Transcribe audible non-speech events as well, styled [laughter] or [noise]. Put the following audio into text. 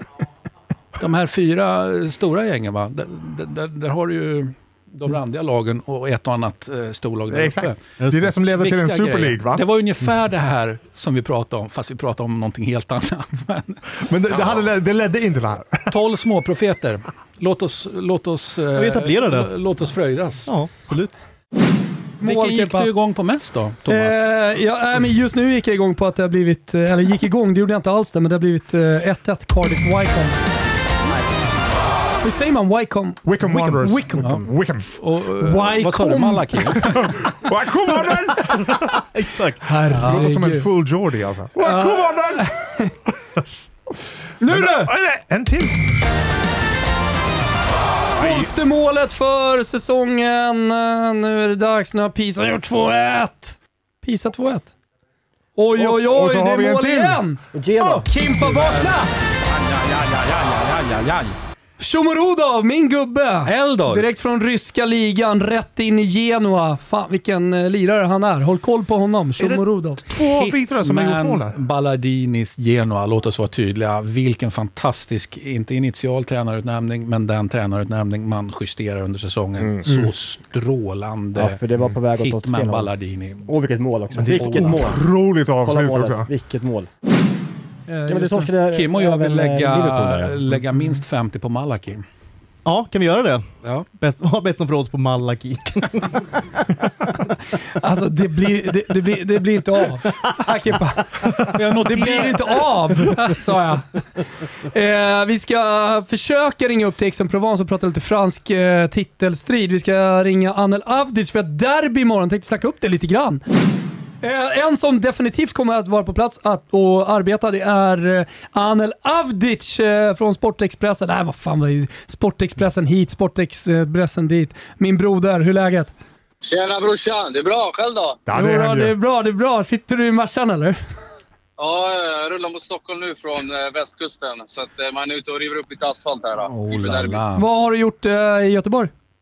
De här fyra eh, stora gängen, va? Där, där- där, där har du ju de randiga lagen och ett och annat eh, storlag där Mm. Exakt. uppe. Det är det som leder till en Viktiga Super League grejer. va? Det var ungefär det här som vi pratade om, fast vi pratade om någonting helt annat. [laughs] Men Men det, det, hade, det ledde inte till det här. Tolv småprofeter. Låt oss, låt oss, eh, Vi etablerar det. Låt oss fröjdas. ja, absolut. Vilken gick Målkepa. du igång på mest då, Thomas? Eh, ja, nej, men just nu gick jag igång på att det har blivit, eh, eller gick igång, det gjorde jag inte alls det, men det har blivit eh, 1-1 Cardiff Wycombe. Hur säger man Wycombe? Wickham Wanderers. Wycombe. Ja. Wickham. Och, eh, vad sa du, Wycombe. [laughs] Malaki? Wickham [laughs] Wanderers! Exakt. Det låter som en Herregud. full Geordie alltså. Wickham Wanderers! Nu du! Oj, nej, En till! Tolfte målet för säsongen. Eh, Nu är det dags, nu har Pisa gjort 2-1. Pisa 2-1. Oj, oj, Och- och oj, så det har är vi en mål till. igen! Och Genoa. Kimpa, vakna! Shomorodov, min gubbe! Eldor. Direkt från ryska ligan, rätt in i Genoa. Fan vilken eh, lirare han är. Håll koll på honom, Eh, Shomorodov. Två vitryssar som har gjort mål Hitman här. Balladinis Genoa, låt oss vara tydliga. Vilken fantastisk, inte initial tränarutnämning, men den tränarutnämning man justerar under säsongen. Mm. Mm. Så strålande. Ja, för det var på väg åt åt fel Hitman håll. Balladini. Åh, vilket mål också. Vilket mål. Otroligt Kolla avslut också. målet. Vilket mål. Eh, Ja, men det just nu. torskade Kim och jag vill även, eh, Liverpool lägga, där, ja. lägga minst 50 på Malaki. Mm. Ja, kan vi göra det? Ja. Bet- [laughs] Ha Betsson för odds på Malaki. [laughs] Alltså det blir, det, det blir, det blir inte av. Här, Kimpa. Det blir inte av, sa jag. Eh, vi ska försöka ringa upp till Aix-en-Provence och prata lite fransk eh, titelstrid. Vi ska ringa Anel Avdic för ett derby imorgon. Tänkte snacka upp det lite grann. Eh, en som definitivt kommer att vara på plats att, och arbeta, det är eh, Anel Avdic eh, från Sportexpressen. Nej, vad fan var det? Sportexpressen hit, Sportexpressen dit. Min broder, hur är läget? Tjena brorsan, det är bra. Själv då? Ja, Jo det då, är han det är ju. bra, det är bra. Sitter du i Marsan eller? Ja, jag rullar mot Stockholm nu från eh, västkusten. Så att eh, man är ute och river upp lite asfalt här. då, Oh inför la derbyt. la. Vad har du gjort eh, i Göteborg?